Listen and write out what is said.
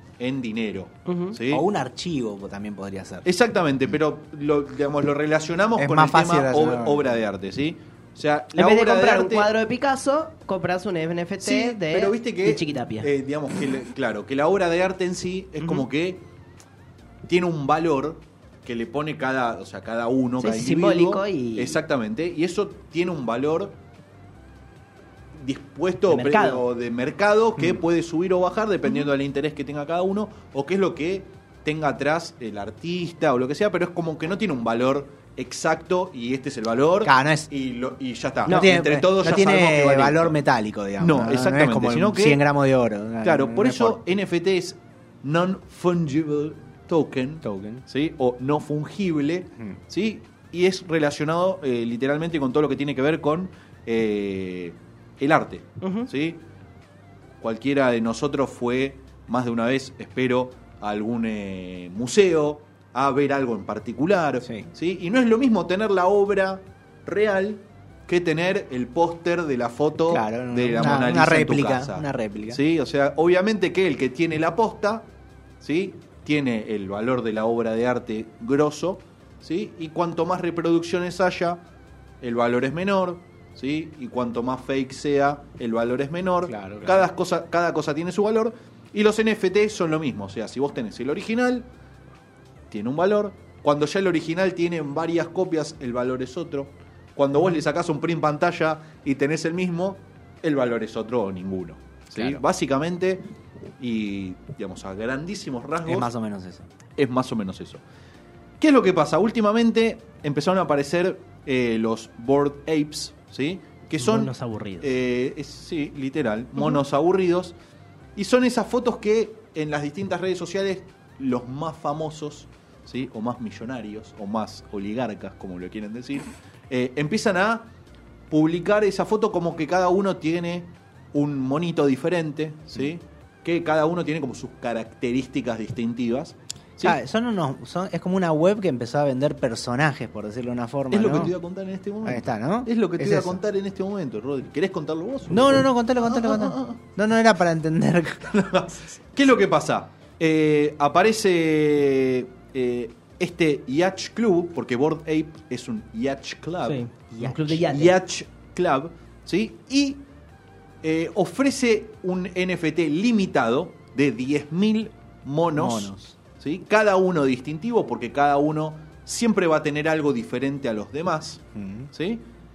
en dinero, Ujú. ¿sí? O un archivo también podría ser. Exactamente, pero lo, digamos, lo relacionamos Es con más el fácil tema ob- relacionarlo. obra de arte, ¿sí? O sea, la En vez de obra comprar un arte- cuadro de Picasso, compras un NFT sí, de, pero viste que, de Chiquitapia. eh, digamos que, le- claro, que la obra de arte en sí es como que tiene un valor que le pone cada, o sea, cada uno, Sí, cada sí, individuo. simbólico y- Exactamente, y eso tiene un valor dispuesto De o pre- mercado. o de mercado que puede subir o bajar dependiendo del interés que tenga cada uno o qué es lo que tenga atrás el artista o lo que sea, pero es como que no tiene un valor exacto y este es el valor Claro, no es- y, lo- y ya está. No, tiene, Entre todos no ya tiene sabemos que vale valor esto. metálico, digamos. No, es exactamente, como sino un que- 100 gramos de oro. Claro, No, por no eso NFT es non-fungible token, Token. ¿sí? o no fungible, Mm. ¿sí? y es relacionado eh, literalmente con todo lo que tiene que ver con eh, el arte. Ujú. ¿sí? Cualquiera de nosotros fue más de una vez, espero, a algún eh, museo a ver algo en particular. Sí. ¿sí? Y no es lo mismo tener la obra real que tener el póster de la foto Claro, de la una- Mona una Lisa en tu réplica, casa. una réplica. Sí, o sea, obviamente que el que tiene la posta, ¿sí? Tiene el valor de la obra de arte grosso, ¿sí? Y cuanto más reproducciones haya, el valor es menor, ¿sí? Y cuanto más fake sea, el valor es menor. Claro, claro. Cada, cosa, cada cosa tiene su valor. Y los NFT son lo mismo. O sea, si vos tenés el original, tiene un valor. Cuando ya el original tiene varias copias, el valor es otro. Cuando vos le sacás un print pantalla y tenés el mismo, el valor es otro o ninguno. ¿sí? Claro. Básicamente, y digamos, a grandísimos rasgos, Es más o menos eso. es más o menos eso. ¿Qué es lo que pasa? Últimamente empezaron a aparecer eh, los Bored Apes, ¿sí? Que son. Monos aburridos. eh, es- sí, literal. Monos aburridos. Y son esas fotos que en las distintas redes sociales los más famosos, ¿sí? o más millonarios, o más oligarcas, como lo quieren decir, eh, empiezan a publicar esa foto como que cada uno tiene un monito diferente, ¿sí? que cada uno tiene como sus características distintivas. ¿sí? Ah, son unos, son- es como una web que empezó a vender personajes, por decirlo de una forma. es lo ¿no? que te iba a contar en este momento. Ahí está, ¿no? Es lo que te Es iba eso. a contar en este momento, Rodri. ¿Querés contarlo vos? o No, lo no, no, cuento? contalo, contalo, Ah, ah, contalo. ah, ah. No, no, era para entender. ¿Qué es lo que pasa? Eh, aparece eh, este Yacht Club, porque Board Ape es un Yacht Club. Sí, Yacht. un club de yates. Yacht Club, ¿sí? Y eh, ofrece un NFT limitado de 10.000 monos, Monos. ¿sí? Cada uno distintivo, porque cada uno siempre va a tener algo diferente a los demás, Mm. ¿sí?